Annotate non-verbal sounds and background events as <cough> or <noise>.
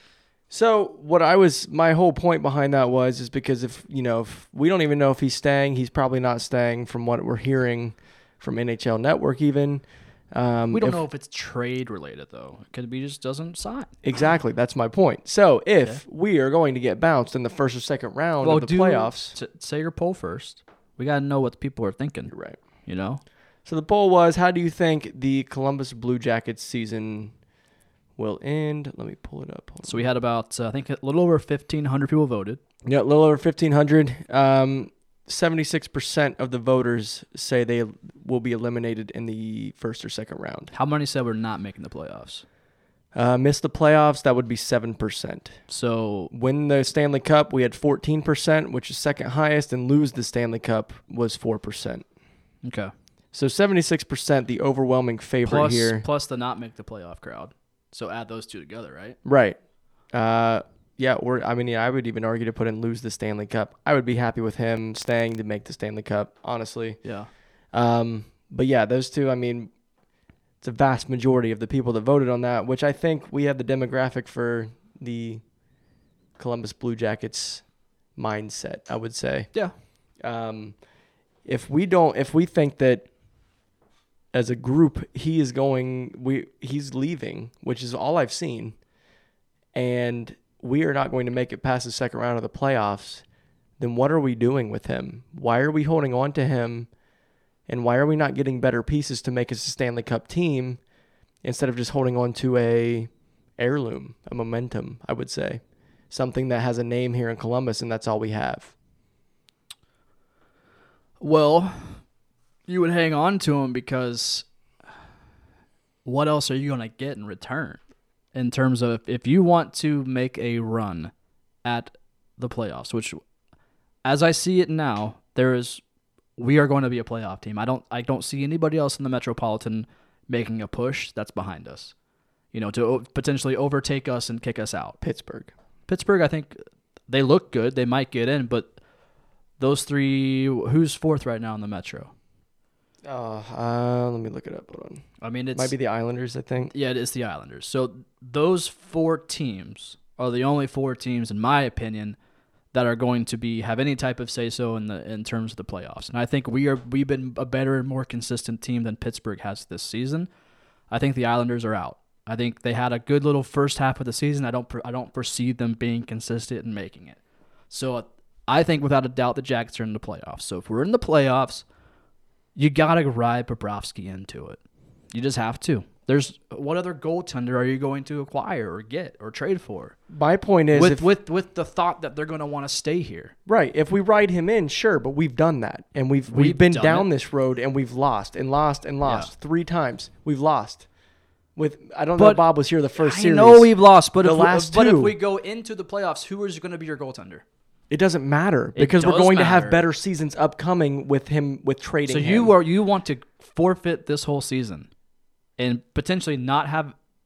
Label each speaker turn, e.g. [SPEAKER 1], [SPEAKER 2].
[SPEAKER 1] <laughs> so what I was my whole point behind that was is because if you know if we don't even know if he's staying, he's probably not staying from what we're hearing from NHL Network even. Um,
[SPEAKER 2] We don't
[SPEAKER 1] if-
[SPEAKER 2] know if it's trade related though. It could be just doesn't sign.
[SPEAKER 1] exactly. That's my point. So if we are going to get bounced in the first or second round of the playoffs,
[SPEAKER 2] s- say your poll first. We gotta know what people are thinking.
[SPEAKER 1] you're right.
[SPEAKER 2] You know,
[SPEAKER 1] So the poll was: How do you think the Columbus Blue Jackets season will end? Let me pull it up. Hold on.
[SPEAKER 2] so we had about uh, I think a little over fifteen hundred people voted.
[SPEAKER 1] Yeah, a little over 1,500. Um, 76% of the voters say they will be eliminated in the first or second round.
[SPEAKER 2] How many said we're not making the playoffs?
[SPEAKER 1] Uh, miss the playoffs, that would be 7%.
[SPEAKER 2] So
[SPEAKER 1] Win the Stanley Cup, we had 14%, which is second highest, and lose the Stanley Cup was 4%.
[SPEAKER 2] okay,
[SPEAKER 1] So 76%, the overwhelming favorite
[SPEAKER 2] plus
[SPEAKER 1] here.
[SPEAKER 2] plus the not make the playoff crowd. So add those two together, right?
[SPEAKER 1] Right. Uh, yeah, or I mean, yeah, I would even argue to put in lose the Stanley Cup. I would be happy with him staying to make the Stanley Cup, honestly.
[SPEAKER 2] Yeah.
[SPEAKER 1] Um, but yeah, those two, I mean, it's a vast majority of the people that voted on that, which I think we have the demographic for the Columbus Blue Jackets mindset, I would say.
[SPEAKER 2] Yeah.
[SPEAKER 1] Um, if we don't, if we think that as a group, he is going, we, he's leaving, which is all I've seen. And we are not going to make it past the second round of the playoffs. Then what are we doing with him? Why are we holding on to him? And why are we not getting better pieces to make us a Stanley Cup team instead of just holding on to a heirloom, a momentum, I would say. Something that has a name here in Columbus and that's all we have.
[SPEAKER 2] Well, you would hang on to him because what else are you going to get in return in terms of if you want to make a run at the playoffs, which as I see it now, there is we are going to be a playoff team. I don't I don't see anybody else in the Metropolitan making a push that's behind us. You know, to o- potentially overtake us and kick us out.
[SPEAKER 1] Pittsburgh.
[SPEAKER 2] Pittsburgh, I think they look good. They might get in, but those three, who's fourth right now in the Metro?
[SPEAKER 1] Oh, uh, let me look it up. Hold on.
[SPEAKER 2] I mean, it's
[SPEAKER 1] Might be the Islanders, I think.
[SPEAKER 2] yeah, it's the Islanders. So those four teams are the only four teams, in my opinion, that are going to be have any type of say so in the in terms of the playoffs. And I think we are we've been a better and more consistent team than Pittsburgh has this season. I think the Islanders are out. I think they had a good little first half of the season. I don't per- I don't foresee them being consistent and making it. So I think without a doubt the Jackets are in the playoffs. So if we're in the playoffs, you gotta ride Bobrovsky into it. You just have to. There's what other goaltender are you going to acquire or get or trade for?
[SPEAKER 1] My point is
[SPEAKER 2] With
[SPEAKER 1] if,
[SPEAKER 2] with with the thought that they're going to want to stay here.
[SPEAKER 1] right, if we ride him in, sure, but we've done that. And we've we've,
[SPEAKER 2] We've
[SPEAKER 1] been
[SPEAKER 2] done
[SPEAKER 1] down
[SPEAKER 2] it.
[SPEAKER 1] this road and we've lost and lost and lost three times. We've lost. With I don't know
[SPEAKER 2] But
[SPEAKER 1] if Bob was here the first series.
[SPEAKER 2] I know we've lost, but
[SPEAKER 1] The
[SPEAKER 2] if
[SPEAKER 1] last
[SPEAKER 2] we, but if
[SPEAKER 1] two.
[SPEAKER 2] we go into the playoffs, who is going to be your goaltender?
[SPEAKER 1] It doesn't matter because we're
[SPEAKER 2] does
[SPEAKER 1] going to
[SPEAKER 2] matter.
[SPEAKER 1] have better seasons upcoming with him with trading.
[SPEAKER 2] So
[SPEAKER 1] him.
[SPEAKER 2] you are you want to forfeit this whole season and potentially not have